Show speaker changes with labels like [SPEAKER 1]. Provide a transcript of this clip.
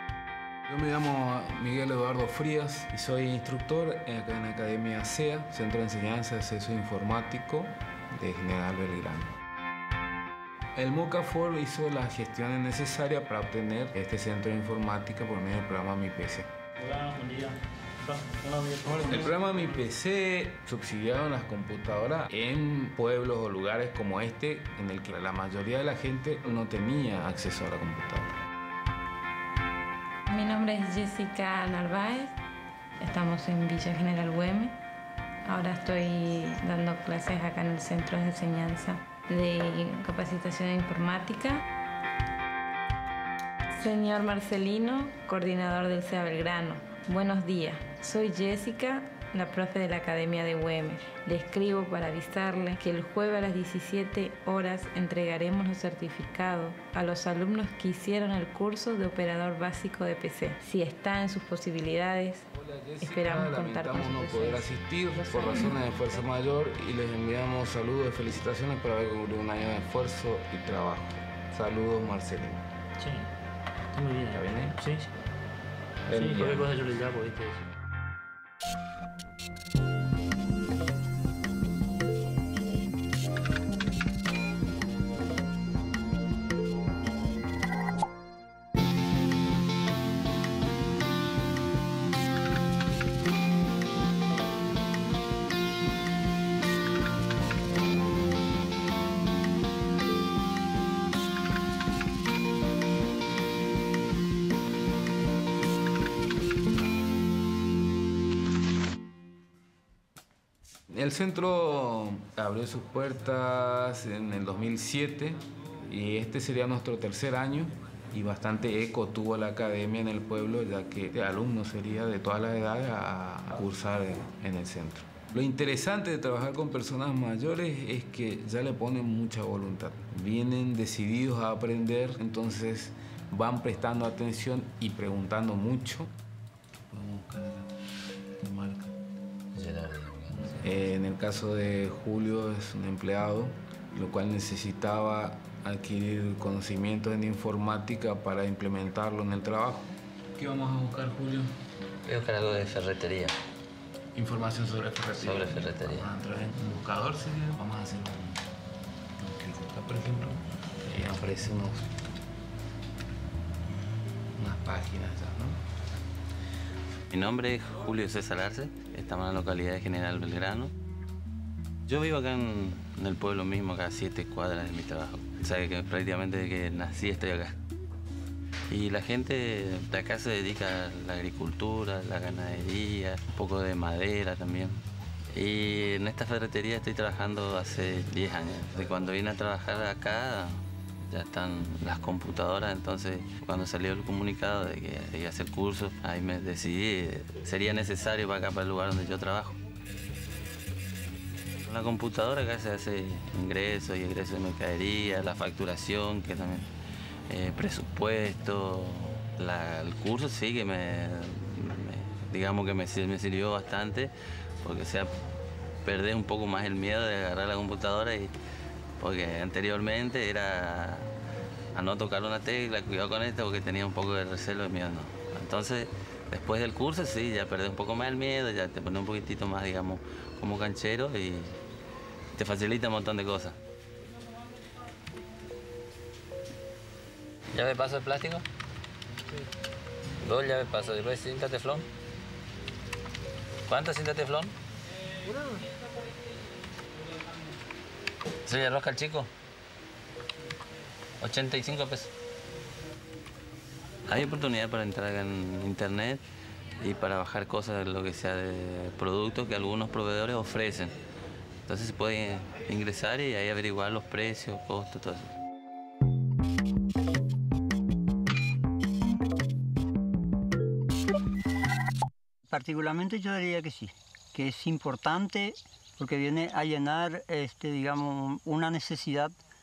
[SPEAKER 1] Yo me llamo Miguel Eduardo Frías y soy instructor en la Academia CEA, Centro de Enseñanza de Acceso Informático de General Belgrano. El MOCAFOR hizo las gestiones necesarias para obtener este centro de informática por medio del programa Mi PC.
[SPEAKER 2] Hola, buen día.
[SPEAKER 1] El programa Mi PC subsidiaron las computadoras en pueblos o lugares como este, en el que la mayoría de la gente no tenía acceso a la computadora.
[SPEAKER 3] Mi nombre es Jessica Narváez, estamos en Villa General Güemes. Ahora estoy dando clases acá en el Centro de Enseñanza de Capacitación de Informática. Señor Marcelino, coordinador del CEA Belgrano, buenos días. Soy Jessica, la profe de la Academia de Güemes. Le escribo para avisarle que el jueves a las 17 horas entregaremos los certificados a los alumnos que hicieron el curso de operador básico de PC. Si está en sus posibilidades,
[SPEAKER 1] Hola Jessica,
[SPEAKER 3] esperamos contar con su
[SPEAKER 1] no poder asistir por razones de fuerza mayor y les enviamos saludos y felicitaciones por haber cumplido un año de esfuerzo y trabajo. Saludos Marcelino.
[SPEAKER 2] Sí, está muy bien.
[SPEAKER 1] ¿Está bien, eh?
[SPEAKER 2] Sí, sí. Cualquier cosa yo le llamo, ¿viste?
[SPEAKER 1] El centro abrió sus puertas en el 2007 y este sería nuestro tercer año y bastante eco tuvo la academia en el pueblo ya que de alumnos sería de todas las edades a cursar en el centro. Lo interesante de trabajar con personas mayores es que ya le ponen mucha voluntad. Vienen decididos a aprender, entonces van prestando atención y preguntando mucho. Eh, en el caso de Julio es un empleado, lo cual necesitaba adquirir conocimientos en informática para implementarlo en el trabajo. ¿Qué vamos a buscar, Julio?
[SPEAKER 4] Voy a buscar algo de ferretería.
[SPEAKER 1] Información sobre ferretería.
[SPEAKER 4] Sobre ferretería.
[SPEAKER 1] Vamos a entrar en un buscador, ¿sí? vamos a hacer un, un clic acá, por ejemplo. Y aparecen unos, unas páginas ya, ¿no?
[SPEAKER 4] Mi nombre es Julio César Arce, estamos en la localidad de General Belgrano. Yo vivo acá en, en el pueblo mismo, acá a siete cuadras de mi trabajo. O sea que prácticamente desde que nací estoy acá. Y la gente de acá se dedica a la agricultura, la ganadería, un poco de madera también. Y en esta ferretería estoy trabajando hace 10 años. De cuando vine a trabajar acá ya están las computadoras, entonces cuando salió el comunicado de que iba a hacer cursos, ahí me decidí, sería necesario para acá, para el lugar donde yo trabajo. La computadora acá se hace ingresos y egresos de mercadería, la facturación, que también, eh, presupuesto, el curso sí que me, digamos que me, me sirvió bastante, porque o sea, perdés un poco más el miedo de agarrar la computadora y porque anteriormente era a no tocar una tecla, cuidado con esto, porque tenía un poco de recelo y miedo no. Entonces, después del curso sí, ya perdés un poco más el miedo, ya te pones un poquitito más, digamos, como canchero y te facilita un montón de cosas. ¿Llave paso de plástico? Dos llaves paso, después cinta teflón. ¿Cuántas cinta teflón? ¿Se le rosca al chico? 85 pesos. Hay oportunidad para entrar en internet y para bajar cosas, lo que sea de productos que algunos proveedores ofrecen. Entonces se puede ingresar y ahí averiguar los precios, costos, todo eso.
[SPEAKER 5] Particularmente yo diría que sí, que es importante porque viene a llenar, este, digamos, una necesidad